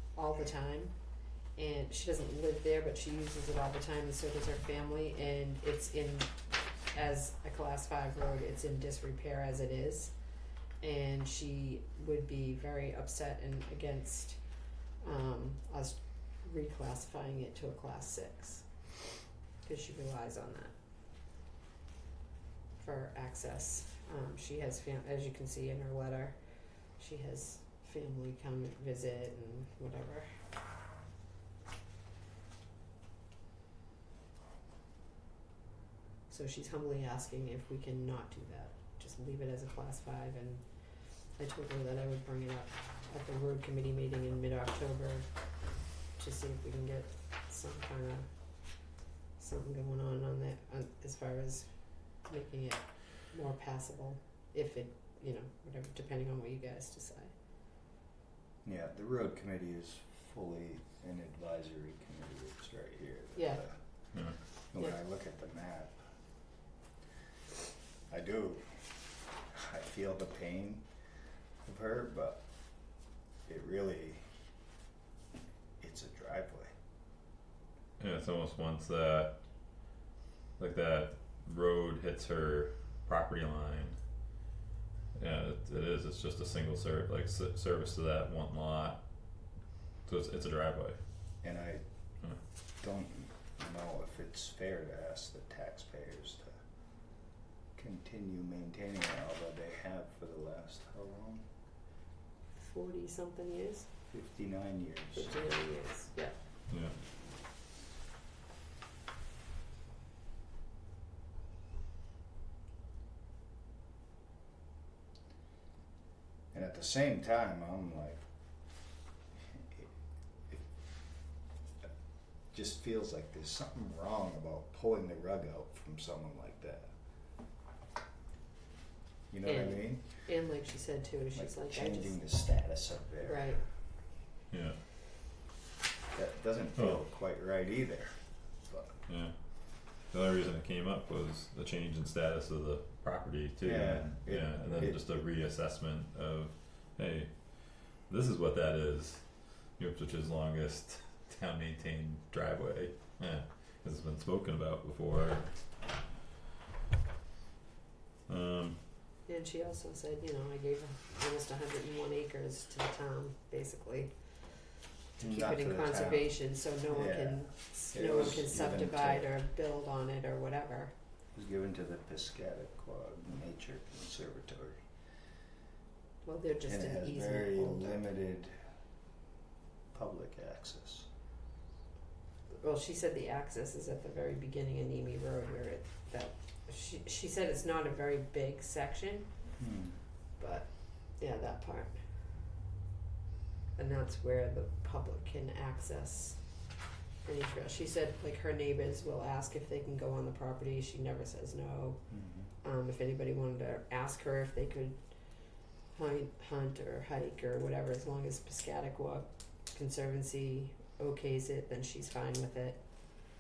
all the time. And she doesn't live there, but she uses it all the time, and so does her family, and it's in, as a class five road, it's in disrepair as it is. And she would be very upset and against, um, us reclassifying it to a class six. Cause she relies on that for access. Um, she has fam- as you can see in her letter, she has family come visit and whatever. So she's humbly asking if we can not do that, just leave it as a class five and I told her that I would bring it up at the road committee meeting in mid-October to see if we can get some kind of something going on on that, on, as far as making it more passable if it, you know, whatever, depending on what you guys decide. Yeah, the road committee is fully an advisory committee, it's right here. Yeah. The- Mhm. When Yeah. I look at the map, I do, I feel the pain of her, but it really, it's a driveway. Yeah, it's almost once that, like that road hits her property line. Yeah, it, it is. It's just a single ser- like s- service to that one lot. So it's, it's a driveway. And I Hmm. don't know if it's fair to ask the taxpayers to continue maintaining it, although they have for the last, how long? Forty something years, Fifty-nine years. fifty nine years, yeah. Yeah. And at the same time, I'm like, it, it just feels like there's something wrong about pulling the rug out from someone like that. You know what I Yeah. mean? And like she said too, she's like, I just, changing the status up there. right, Yeah. That doesn't feel quite right either. But Yeah. The only reason it came up was the change in status of the property too. Yeah, and- it- yeah, and then it- just a reassessment of, hey, this is what that is. Ipswich's longest town maintained driveway. Yeah, this has been spoken about before. Um, and she also said, you know, I gave almost hundred and one acres to the town, basically. To keep Mm, Not it to in the town. conservation, so no one Yeah. can, It no one was can given to- subdivide or build on it or whatever, it was given to the Piscataquag Nature Conservatory. well, they're just and it an has easement very holder. limited public access. Well, she said the access is at the very beginning of Nemi Road where it, that, she, she said it's not a very big section, but, yeah, that part. And that's where the public can access any trail. She said, like, her neighbors will ask if they can go on the property, she never says no. Um, if anybody wanted to ask her if they could hunt, hunt or hike or whatever, as long as Piscataqua Conservancy okays it, then she's fine with it.